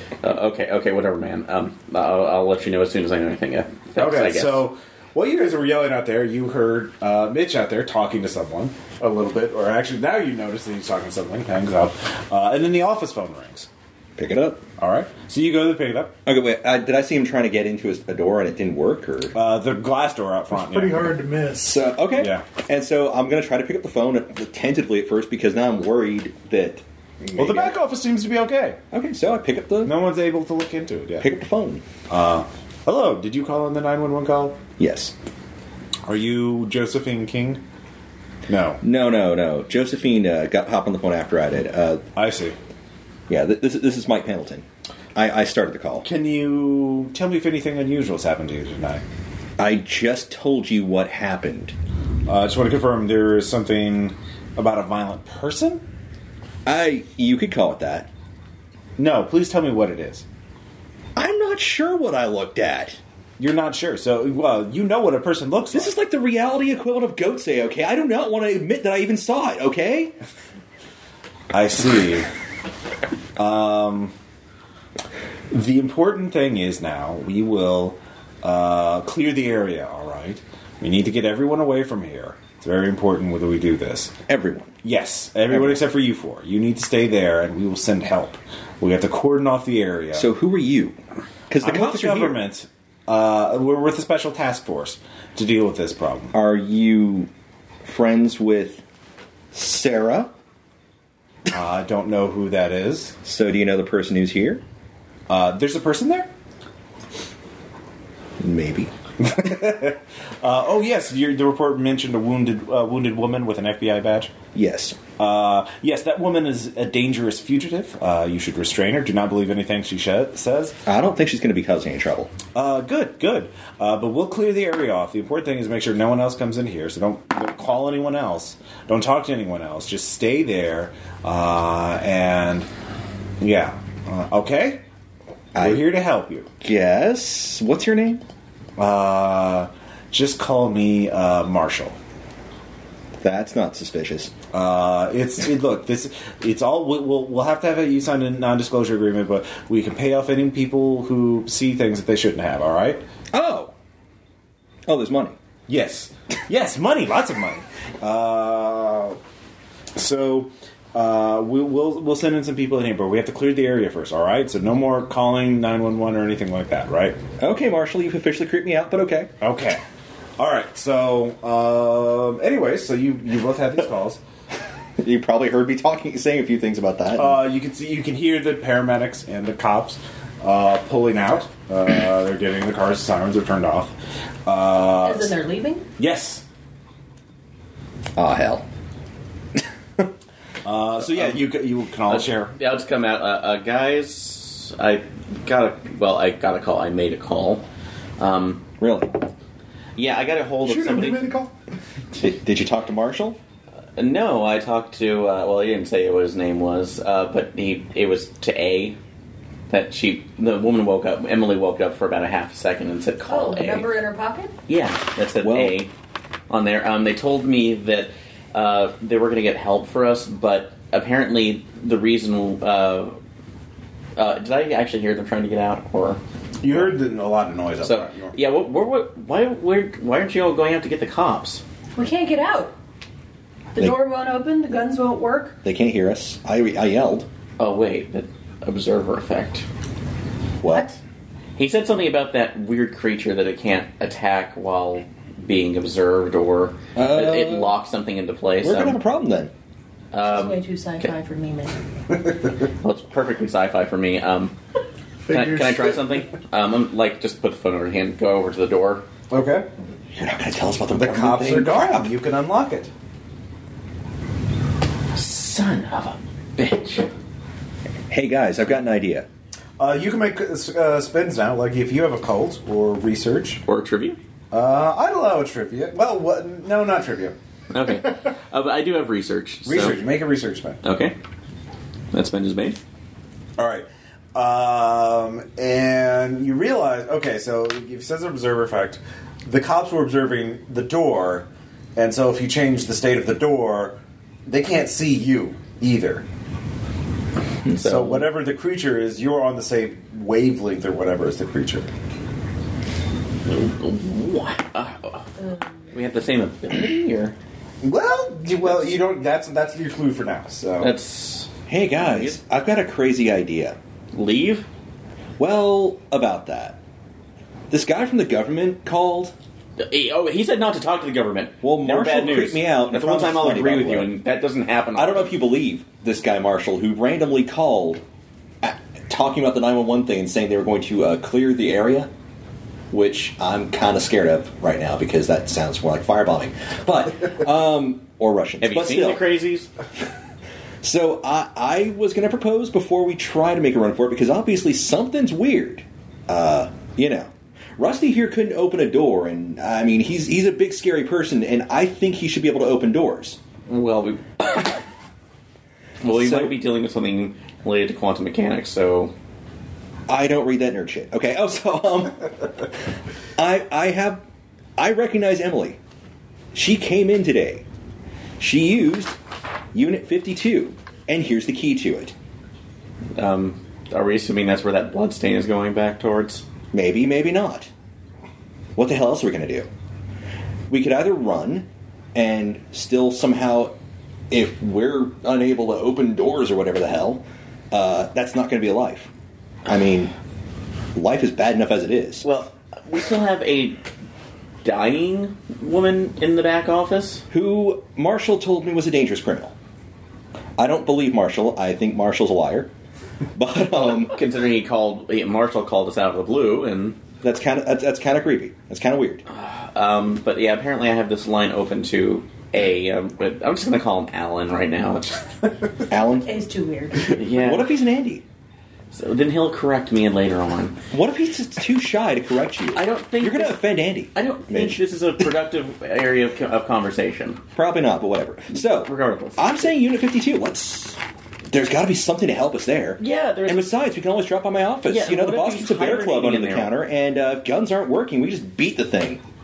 Uh, okay. Okay. Whatever, man. Um. I'll, I'll let you know as soon as I know anything. Yeah. Thanks, I Okay, guess. so while you guys were yelling out there, you heard uh, Mitch out there talking to someone a little bit, or actually now you notice that he's talking to someone. He hangs up, uh, and then the office phone rings. Pick it up. All right, so you go to pick it up. Okay, wait. Uh, did I see him trying to get into his, a door and it didn't work? Or Uh, the glass door out front. Pretty yeah. hard to miss. so okay. Yeah. And so I'm gonna try to pick up the phone tentatively at first because now I'm worried that. Well, the maybe I- back office seems to be okay. Okay, so I pick up the No one's able to look into it. Yeah. pick up the phone. Hello, did you call on the 911 call? Yes. Are you Josephine King? No. No, no, no. Josephine uh, got hop on the phone after I did. Uh, I see. yeah, th- this, this is Mike Pendleton. I, I started the call. Can you tell me if anything unusual's happened to you tonight? I just told you what happened. Uh, I just want to confirm there is something about a violent person? I you could call it that. No, please tell me what it is. I'm not sure what I looked at. You're not sure. So, well, you know what a person looks This like. is like the reality equivalent of Goat Say, okay? I do not want to admit that I even saw it, okay? I see. um, the important thing is now we will uh, clear the area, all right? We need to get everyone away from here. It's very important whether we do this. Everyone. Yes, everyone except for you four. You need to stay there, and we will send help. We have to cordon off the area. So who are you? Because the I'm with cops the are here. government. Uh, we're with a special task force to deal with this problem. Are you friends with Sarah? Uh, I don't know who that is. So do you know the person who's here? Uh, there's a person there. Maybe. Uh, oh yes, your, the report mentioned a wounded uh, wounded woman with an FBI badge. Yes. Uh, yes, that woman is a dangerous fugitive. Uh, you should restrain her. Do not believe anything she sh- says. I don't think she's going to be causing any trouble. Uh, good, good. Uh, but we'll clear the area off. The important thing is make sure no one else comes in here. So don't, don't call anyone else. Don't talk to anyone else. Just stay there. Uh, and yeah, uh, okay. I- We're here to help you. Yes. What's your name? Uh, just call me uh, Marshall. That's not suspicious. Uh, it's it, look this. It's all we- we'll we'll have to have a, you sign a non-disclosure agreement, but we can pay off any people who see things that they shouldn't have. All right. Oh. Oh, there's money. Yes. Yes, money, lots of money. Uh, so uh, we, we'll we'll send in some people in here, but we have to clear the area first. All right. So no more calling nine one one or anything like that. Right. Okay, Marshall, you've officially creeped me out, but okay. Okay. All right. So um, anyway, so you you both have these calls. You probably heard me talking, saying a few things about that. Uh, you can see you can hear the paramedics and the cops uh, pulling out. Uh, they're getting the cars sirens are turned off. Uh, As in they're leaving? yes. oh, hell. Uh, so yeah, you ca- you can all share. Yeah, let's come out, uh, uh, guys. I got a well. I got a call. I made a call. Um, Really? yeah, I got a hold of Shoot him, somebody. you made a call. Did, did you talk to Marshall? No, I talked to. Uh, well, he didn't say what his name was, uh, but he it was to A. That she, the woman woke up. Emily woke up for about a half a second and said, Oh, "Call the A." number in her pocket? Yeah, that said Well- A on there. Um, they told me that uh, they were going to get help for us, but apparently the reason. Uh, uh, did I actually hear them trying to get out, or You heard the, a lot of noise up so? front. You were- Yeah. What, what, what, why? Where, why aren't you all going out to get the cops? We can't get out. The They- door won't open. The guns won't work. They can't hear us. I, I yelled. Oh wait, the observer effect. What? He said something about that weird creature that it can't attack while being observed, or Uh, it, it locks something into place. We're gonna have Um, a problem then. it's way too sci-fi for me, man. well, it's perfectly sci-fi for me. Um, can, I, Figures. can I try something? Um, I'm, like, just put the phone over to hand, go over to the door. Okay. You're not gonna tell us about the, The problem cops thing. are gone. Mm-hmm. You can unlock it. Son of a bitch. Hey guys, I've got an idea. Uh, you can make uh, spins now. Like if you have a cult or research, Or trivia? uh, I'd allow a trivia. Well, what? No, not trivia. Okay. uh, but I do have research. so- Research. Make a research spin. Okay. That spend is made. All right. Um, and you realize, okay, so it says observer effect. The cops were observing the door, and so if you change the state of the door, they can't see you either. So, whatever the creature is, you're on the same wavelength or whatever is the creature. Wow. We have the same ability, or Well, you, well, you don't. That's that's your clue for now. So that's Hey guys, I've got a crazy idea. leave. Well, about that. This guy from the government called. Hey, Oh, he said not to talk to the government. Well, Never Marshall bad news. creeped me out, and That's I the one found time this I'll funny, agree by with the you, way. and that doesn't happen. I don't know if you believe this guy Marshall, who randomly called, at, talking about the nine one one thing and saying they were going to uh, clear the area, which I'm kind of scared of right now because that sounds more like firebombing, but um, or Russians. Have you but seen still. the crazies? So I, I was going to propose before we try to make a run for it because obviously something's weird. Uh, you know, Rusty here couldn't open a door, and I mean he's he's a big scary person, and I think he should be able to open doors. Well, we well, we So- might be dealing with something related to quantum mechanics. So, I don't read that nerd shit. Okay. Oh, so um, I I have I recognize Emily. She came in today. She used Unit Fifty Two, and here's the key to it. um, are we assuming that's where that blood stain is going back towards? Maybe, maybe not. What the hell else are we going to do? We could either run and still somehow, if we're unable to open doors or whatever the hell, uh, that's not going to be a life. I mean, life is bad enough as it is. Well, we still have a dying woman in the back office. Who Marshall told me was a dangerous criminal. I don't believe Marshall. I think Marshall's a liar. But um, Considering he called, he- Marshall called us out of the blue, and that's kind of that's, that's kind of creepy. That's kind of weird. um, but yeah, apparently I have this line open to a. Um, but I'm just gonna call him Alan right now. Alan, It's too weird. yeah. what if he's an Andy? So then he'll correct me later on. What if he's just too shy to correct you? I don't think you're going to this- offend Andy. I don't think Mitch. this is a productive area of, co- of conversation. Probably not, but whatever. So, Regardless. I'm saying Unit 52. Let's. There's got to be something to help us there. Yeah, there's- And besides, we can always drop by my office. Yeah, you know, what the if boss he's keeps a bear club hibernating under in the there? counter, and uh, if guns aren't working. We just beat the thing.